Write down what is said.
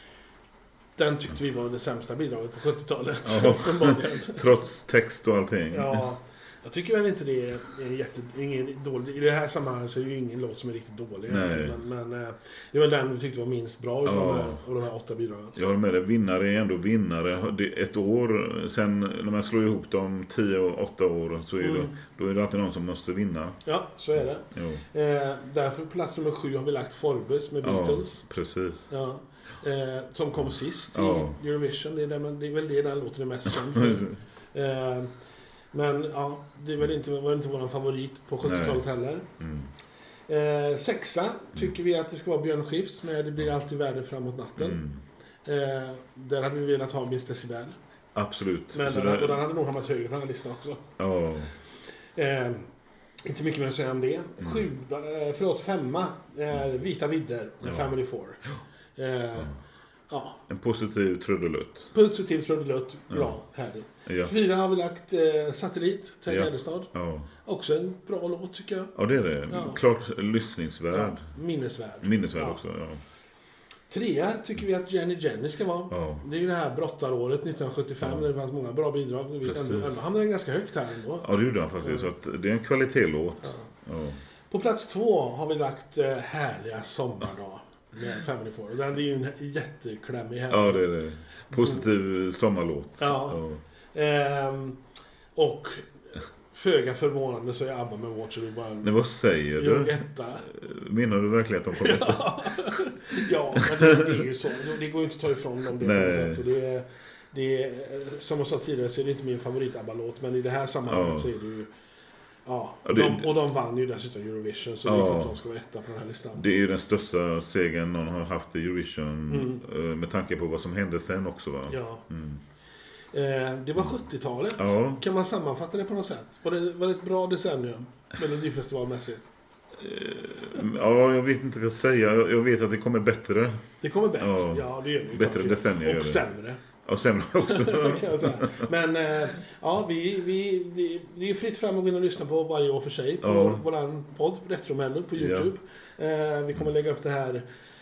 den tyckte vi var det sämsta bidraget på 70-talet. Ja. uppenbarligen. Trots text och allting. Ja, jag tycker väl inte det är en jätte, ingen dålig. I det här sammanhanget så är det ju ingen låt som är riktigt dålig. Nej. egentligen, Men, men eh, det var den vi tyckte var minst bra utav Ja. de, här- av de här åtta bidragen. Jag håller med dig. Vinnare är ändå vinnare. Det är Ett år sen när man slår ihop dem, tio och åtta år, så är det, då är det alltid någon som måste vinna. Ja, så är det. Jo. Eh, därför på plats nummer sju har vi lagt Forbes med Ja, Beatles. precis. Ja. Eh, som kom sist i Ja. Eurovision. Det är, där, man- det är väl det den låten är mest känd för. Eh, men ja, det är väl inte, var inte vår favorit på 70-talet heller. Mm. Eh, sexa tycker vi att det ska vara Björn Skifs med Det blir alltid värre framåt Mm. natten. Eh, där hade vi velat ha Miss Decibel. Absolut. Men Så den, det- och den hade nog hamnat högre på den här listan också. ja. Eh, inte mycket mer att säga om det. Mm. Sju, eh, förlåt, femma är Vita vidder, med Family Four. Eh, ja, En positiv trudelutt. positiv trudelutt, bra, härligt. Ja. Fyra har vi lagt eh, Satellit, Ted Ja. Gärdestad. Ja. Också en bra låt tycker jag. ja, det är det. Ja. Klart lyssningsvärd. Minnesvärd. Minnesvärd Ja. också. Ja. Trea tycker vi att Jenny Jenny ska vara. Ja. Det är ju det här brottaråret 1975 när det fanns många bra bidrag. Vi Precis. ändå- ändå hamnade den ganska högt här ändå. ja, det gjorde han faktiskt. Så att det är en kvalitetslåt. Ja. På plats två har vi lagt eh, Härliga sommardag med Family Four. Och Den är ju en jätteklämmig härlig. ja, det är det. Positiv sommarlåt. Ja. Ehm, och föga förvånande så är ABBA med Water We Nej, Run vad säger Jo, du? etta. Menar du verkligen att de kommer ja. Ja, men det, det är ju så. Det går ju inte att ta ifrån dem det på något Nej. sätt. Och det, är- det, är, som jag sa tidigare så är det inte min favorit ABBA-låt, men i det här sammanhanget Ja. så är det ju... Ja, Ja, det- de, och de vann ju dessutom Eurovision, så det är Ja. klart de ska vara etta på den här listan. Det är ju den största segern någon har haft i Eurovision. eh, Med tanke på vad som hände sen också va? Ja. Eh, det var 70-talet. Mm. Ja. Kan man sammanfatta det på något sätt? Var det, var det ett bra decennium? Melodifestivalmässigt. Mm, Ja, jag vet inte vad jag ska säga. Jag jag vet att det kommer bättre. Det kommer bättre. Ja, Ja. det gör det ju. Bättre klart. decennier gör Och det. sämre. Och sämre också. kan jag säga. Men eh, ja, vi, vi, det, det är fritt fram att gå in och lyssna på varje år för sig på Ja. vår podd Retromello på Youtube. Eh, vi kommer lägga upp det här,